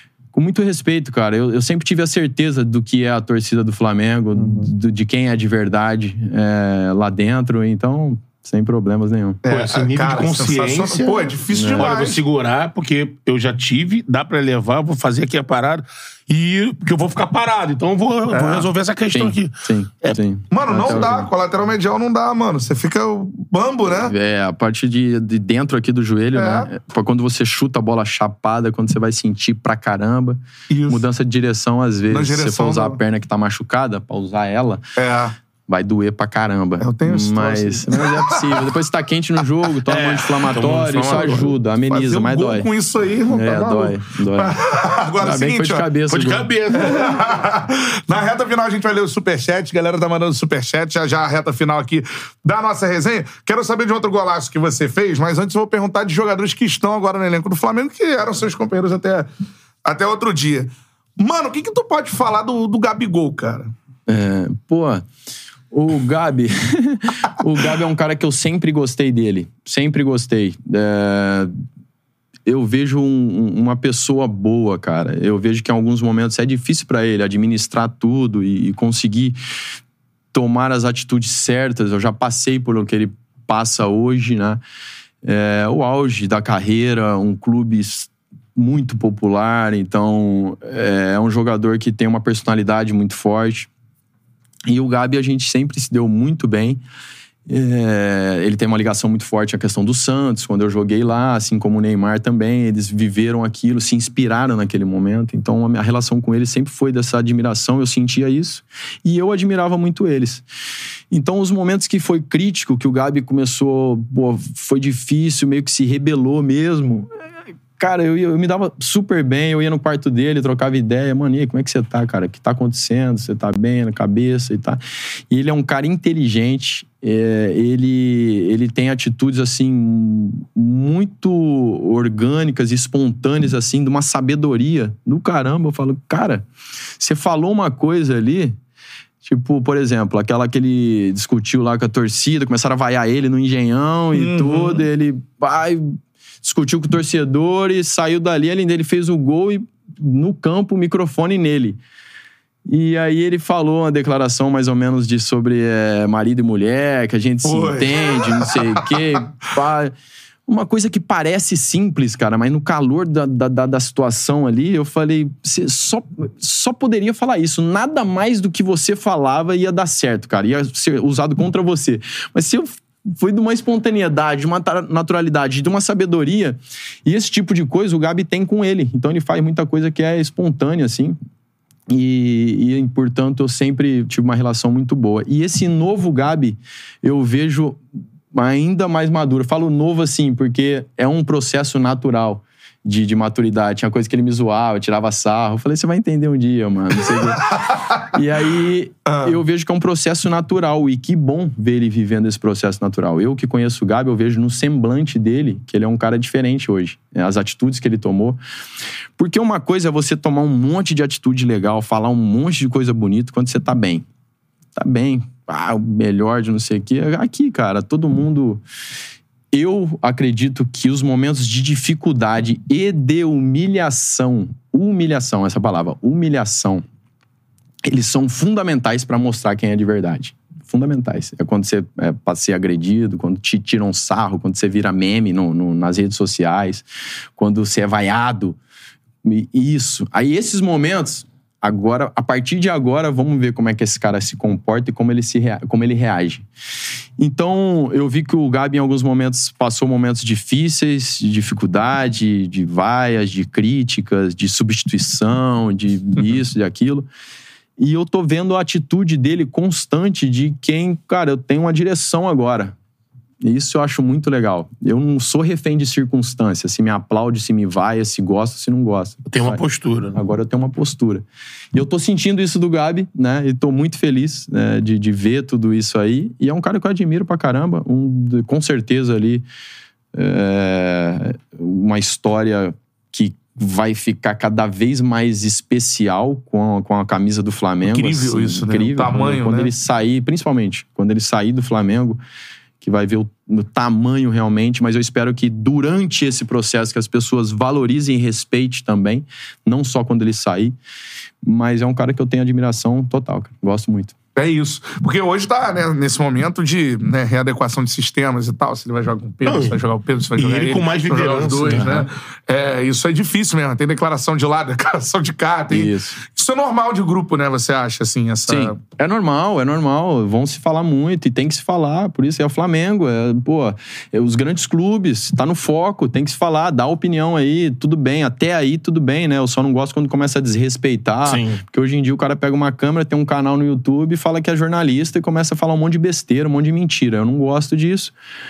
Com muito respeito, cara. Eu, eu sempre tive a certeza do que é a torcida do Flamengo, Uhum. do- de quem é de verdade é, lá dentro. Então, sem problemas nenhum. Pô, esse nível de consciência. sensacional. Pô, é difícil Agora eu vou demais. segurar, porque eu já tive, dá pra levar, vou fazer aqui a parada. E porque eu vou ficar parado. Então eu vou, eu vou resolver essa questão Sim, aqui. sim, É, sim. Mano, não Até dá. Colateral medial não dá, mano. Você fica o bambo, né? É, a parte de, de dentro aqui do joelho, É. né? Pra quando você chuta a bola chapada, quando você vai sentir pra caramba. Isso. Mudança de direção, às vezes. Na Se você direção for usar do- a perna que tá machucada, pra usar ela, É. vai doer pra caramba. Eu tenho mas, mas é possível. Depois você tá quente no jogo, toma É, um anti-inflamatório, isso ajuda, Fazer ameniza, um mas gol dói. com isso aí, irmão. É, tá dói, dói. Agora é o que foi seguinte, de ó. cabeça. Foi de gol. cabeça. Na reta final a gente vai ler o superchat. Galera tá mandando superchat. Já já a reta final aqui da nossa resenha. Quero saber de outro golaço que você fez, mas antes eu vou perguntar de jogadores que estão agora no elenco do Flamengo, que eram seus companheiros até, até outro dia. Mano, o que que tu pode falar do, do Gabigol, cara? É, pô, o Gabi. o Gabi é um cara que eu sempre gostei dele. Sempre gostei. É, eu vejo um- uma pessoa boa, cara. Eu vejo que em alguns momentos é difícil pra ele administrar tudo e, e conseguir tomar as atitudes certas. Eu já passei por o que ele passa hoje, né? É, o auge da carreira, um clube muito popular, então é, é um jogador que tem uma personalidade muito forte. E o Gabi a gente sempre se deu muito bem. É, ele tem uma ligação muito forte à questão do Santos, quando eu joguei lá, assim como o Neymar também, eles viveram aquilo, se inspiraram naquele momento. Então a relação com ele sempre foi dessa admiração, eu sentia isso e eu admirava muito eles. Então os momentos que foi crítico, que o Gabi começou, pô, foi difícil, meio que se rebelou mesmo. Cara, eu, eu me dava super bem, eu ia no quarto dele, trocava ideia, mano, e aí, como é que você tá, cara? O que tá acontecendo? Você tá bem na cabeça e tá? E ele é um cara inteligente, é, ele, ele tem atitudes, assim, muito orgânicas e espontâneas, assim, de uma sabedoria do caramba. Eu falo, cara, você falou uma coisa ali, Tipo, por exemplo, aquela que ele discutiu lá com a torcida, começaram a vaiar ele no engenhão e tudo, ele vai, discutiu com o torcedor e saiu dali, ele, ele fez o gol e no campo o microfone nele. E aí ele falou uma declaração mais ou menos de sobre é, marido e mulher, que a gente se entende, não sei o quê. pá. Uma coisa que parece simples, cara, mas no calor da, da, da- da situação ali, eu falei, você só, só poderia falar isso. Nada mais do que você falava ia dar certo, cara. Ia ser usado contra você. Mas se eu foi de uma espontaneidade, de uma naturalidade, de uma sabedoria. E esse tipo de coisa o Gabi tem com ele. Então ele faz muita coisa que é espontânea, assim. E, e, portanto, eu sempre tive uma relação muito boa. E esse novo Gabi, eu vejo ainda mais maduro. Eu falo novo assim, porque é um processo natural de, de maturidade. Tinha coisa que ele me zoava, tirava sarro. Eu falei, você vai entender um dia, mano. E aí, eu vejo que é um processo natural. E que bom ver ele vivendo esse processo natural. Eu que conheço o Gabi, eu vejo no semblante dele que ele é um cara diferente hoje. É, As atitudes que ele tomou. Porque uma coisa é você tomar um monte de atitude legal, falar um monte de coisa bonita quando você tá bem. Tá bem. Ah, o melhor de não sei o quê. Aqui, cara, todo mundo. Eu acredito que os momentos de dificuldade e de humilhação, humilhação, essa palavra, humilhação, eles são fundamentais para mostrar quem é de verdade. Fundamentais. É quando você é, pode ser agredido, quando te tiram sarro, quando você vira meme no- no- nas redes sociais, quando você é vaiado. Isso. Aí esses momentos, agora, a partir de agora, vamos ver como é que esse cara se comporta e como ele, se rea- como ele reage. Então, eu vi que o Gabi, em alguns momentos, passou momentos difíceis, de dificuldade, de vaias, de críticas, de substituição, de isso, de aquilo. E eu tô vendo a atitude dele constante de quem, cara, eu tenho uma direção agora. Isso eu acho muito legal. Eu não sou refém de circunstâncias. Se me aplaude, se me vai, se gosta, se não gosta. Tem uma postura. né? Agora eu tenho uma postura. E eu tô sentindo isso do Gabi, né? E tô muito feliz né, de, de ver tudo isso aí. E é um cara que eu admiro pra caramba. Um, com certeza ali, é, uma história que vai ficar cada vez mais especial com a, com a camisa do Flamengo. Incrível assim, isso, né? Incrível. O tamanho, quando, quando né? ele sair, principalmente, quando ele sair do Flamengo, que vai ver o, o tamanho realmente, mas eu espero que durante esse processo que as pessoas valorizem e respeitem também, não só quando ele sair, mas é um cara que eu tenho admiração total, cara. gosto muito. É isso. Porque hoje tá né, nesse momento de né, readequação de sistemas e tal. Se ele vai jogar com o Pedro, se vai jogar o Pedro, se vai e jogar ele com mais jogar liderança, dois, né? né? É, isso é difícil mesmo. Tem declaração de lá, declaração de cá. Tem... Isso. Isso é normal de grupo, né? Você acha, assim, essa... Sim, é normal, é normal. Vão se falar muito e tem que se falar. Por isso é o Flamengo, é, pô, é os grandes clubes, tá no foco, tem que se falar, dá opinião aí, tudo bem. Até aí, tudo bem, né? Eu só não gosto quando começa a desrespeitar. Sim. Porque hoje em dia o cara pega uma câmera, tem um canal no YouTube, fala que é jornalista e começa a falar um monte de besteira, um monte de mentira. Eu não gosto disso.